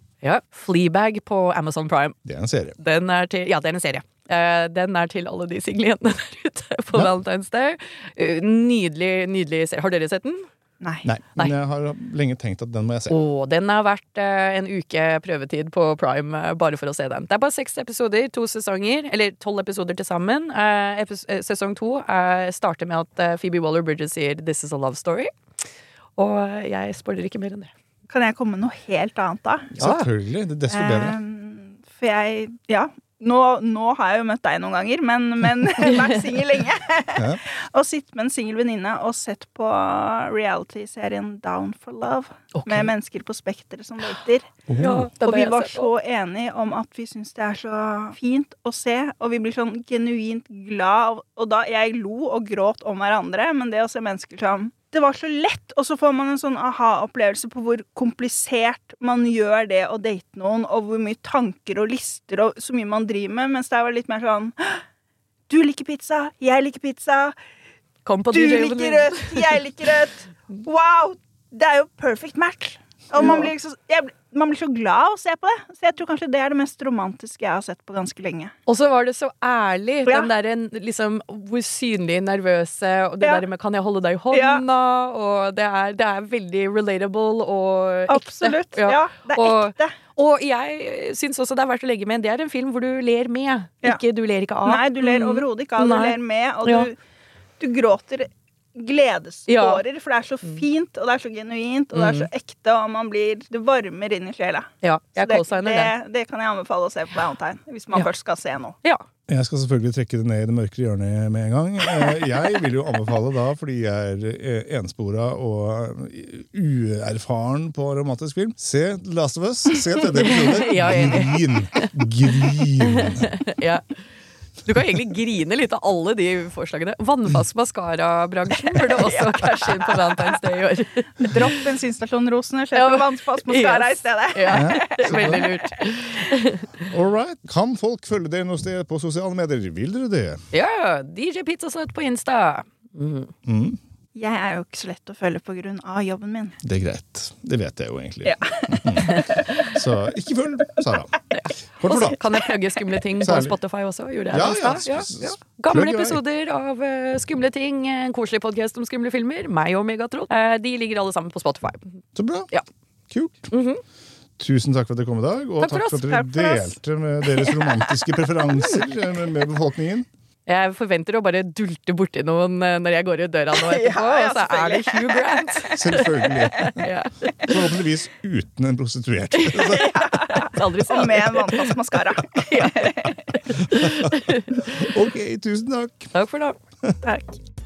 ja, Fleabag på Amazon Prime. Det er en serie. Den er til, ja, det er en serie. Eh, den er til alle de single jentene der ute på Ja. Valentine's Day. Eh, nydelig, nydelig serie. Har dere sett den? Nei. Nei, men jeg har lenge tenkt at den må jeg se. Og den er verdt eh, en uke prøvetid på Prime eh, bare for å se den. Det er bare seks episoder, to sesonger, eller tolv episoder til sammen. Eh, epis eh, sesong to eh, starter med at eh, Phoebe Waller-Bridges sier 'This is a love story'. Og eh, jeg spoiler ikke mer enn det. Kan jeg komme med noe helt annet, da? Ja. Selvfølgelig. det er Desto bedre. Um, for jeg Ja. Nå, nå har jeg jo møtt deg noen ganger, men, men vært singel lenge. Ja. og sittet med en singel venninne og sett på reality-serien Down for Love. Okay. Med mennesker på spekteret som dater. Ja, Og vi var så enige om at vi syns det er så fint å se, og vi blir sånn genuint glad. Og da jeg lo og gråt om hverandre, men det å se mennesker som Det var så lett, og så får man en sånn aha-opplevelse på hvor komplisert man gjør det å date noen, og hvor mye tanker og lister og så mye man driver med, mens det var litt mer sånn Du liker pizza, jeg liker pizza. Kom på Du liker rødt, jeg liker rødt. Wow! Det er jo perfect match. Og man blir, så, jeg, man blir så glad av å se på det. Så jeg tror kanskje det er det mest romantiske jeg har sett på ganske lenge. Og så var det så ærlig. Ja. Den derre liksom hvor synlig nervøse, og det Ja. der med 'kan jeg holde deg i hånda', og det er, det er veldig relatable og ekte. Absolutt. Ja, det er Og- ekte. Og jeg syns også det er verdt å legge med. Det er en film hvor du ler med. Ja. Ikke, du ler ikke av. Nei, du ler Mm. overhodet ikke av. Du Nei. ler med, og Ja. du, du gråter gledestårer, for det er så Mm. fint, og det er så genuint, og det er så ekte, og man blir Det varmer inn i sjela. Ja, jeg det, det. det, det kan jeg anbefale å se på Valentine, hvis man Ja. først skal se noe. Ja. Jeg skal selvfølgelig trekke det ned i det mørkere hjørnet med en gang. Eh, Jeg vil jo anbefale da, fordi jeg er eh, enspora og uerfaren på romantisk film, se Last of Us. Se tredje episode. Ja, Grin! Grin! ja. Du kan egentlig grine litt av alle de forslagene. Vannfast maskara-bransjen burde også cashe inn på Valentine's Day i år. Dropp bensinstasjonrosene, Ja, kjøp vannfast maskara i stedet. Ja, Ja, Veldig lurt. All right. Kan folk følge dere noe sted på sosiale medier? Vil dere det? Ja, DJ Pizzasnøtt på Insta. Mm. Mm, Jeg er jo ikke så lett å følge av jobben min. det er greit. Det vet jeg jo egentlig. Ja. Mm. Så ikke følg Sara. Og så kan jeg plugge skumle ting på Spotify også. Gjorde jeg Ja, det ja. Ja, ja. Gamle episoder av eh, Skumle ting, en koselig podkast om skumle filmer. Meg og Megatroll. Eh, de ligger alle sammen på Spotify. Så bra. Ja. Kult. -hmm. Tusen takk for at dere kom i dag, og Takk for takk for at dere Takk for delte med deres romantiske preferanser eh, med, med befolkningen. Jeg forventer å bare dulte borti noen eh, når jeg går ut døra nå etterpå, Ja, og så er det Hugh Grant. Selvfølgelig. Ja. Forhåpentligvis uten en prostituert. Aldri Og med en vannfast maskara. Ok, tusen takk. Takk for nå. Takk.